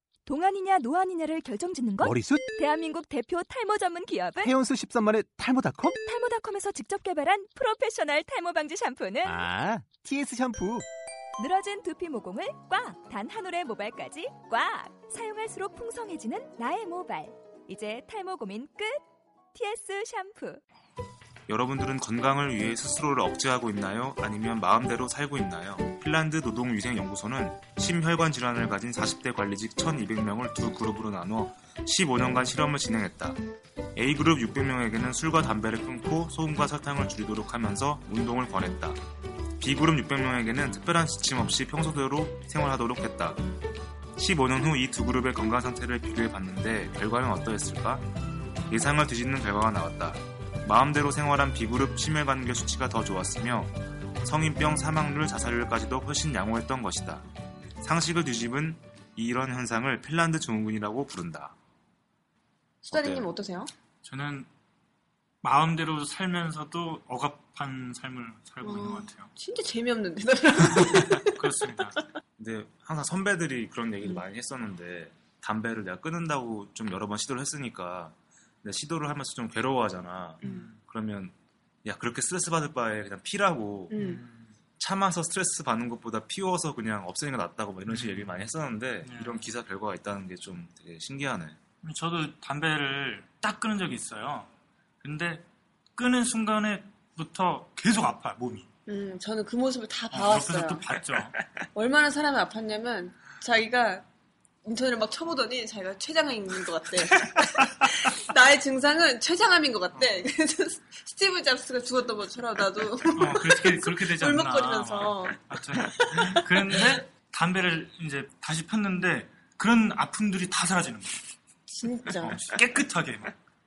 동안이냐 노안이냐를 결정짓는 건 머리숱 대한민국 대표 탈모 전문 기업은 헤어수 13만의 탈모닷컴 탈모닷컴에서 직접 개발한 프로페셔널 탈모 방지 샴푸는 아 TS 샴푸 늘어진 두피 모공을 꽉 단 한 올의 모발까지 꽉 사용할수록 풍성해지는 나의 모발 이제 탈모 고민 끝 TS 샴푸 여러분들은 건강을 위해 스스로를 억제하고 있나요? 아니면 마음대로 살고 있나요? 핀란드 노동위생연구소는 심혈관 질환을 가진 40대 관리직 1,200명을 두 그룹으로 나눠 15년간 실험을 진행했다. A그룹 600명에게는 술과 담배를 끊고 소금과 설탕을 줄이도록 하면서 운동을 권했다. B그룹 600명에게는 특별한 지침 없이 평소대로 생활하도록 했다. 15년 후 이 두 그룹의 건강 상태를 비교해 봤는데 결과는 어떠했을까? 예상을 뒤집는 결과가 나왔다. 마음대로 생활한 비그룹 심혈관계 수치가 더 좋았으며 성인병 사망률 자살률까지도 훨씬 양호했던 것이다. 상식을 뒤집은 이런 현상을 핀란드 증후군이라고 부른다. 수다리님 어때요? 어떠세요? 저는 마음대로 살면서도 억압한 삶을 살고 있는 것 같아요. 진짜 재미없는데. 그렇습니다. 근데 항상 선배들이 그런 얘기를 많이 했었는데 담배를 내가 끊는다고 좀 여러 번 시도를 했으니까 내가 시도를 하면서 좀 괴로워하잖아. 음. 그러면 야 그렇게 스트레스 받을 바에 그냥 피라고 음. 참아서 스트레스 받는 것보다 피워서 그냥 없애는 게 낫다고 뭐 이런 식의 음. 얘기를 많이 했었는데 네. 이런 기사 결과가 있다는 게 좀 되게 신기하네. 저도 담배를 딱 끊은 적이 있어요. 근데 끊은 순간에부터 계속 아파 몸이. 음, 저는 그 모습을 다 어, 봐왔어요. 옆에서 또 봤죠. 얼마나 사람이 아팠냐면 자기가 인터넷을 막 쳐보더니 자기가 췌장암인 것 같대. 나의 증상은 췌장암인 것 같대. 그래서 스티브 잡스가 죽었던 것처럼 나도 어, 그렇게 그렇게 되지 않나. 울먹거리면서 맞죠. 그런데 담배를 이제 다시 폈는데 그런 아픔들이 다 사라지는 거예요. 진짜 네. 어, 깨끗하게 막.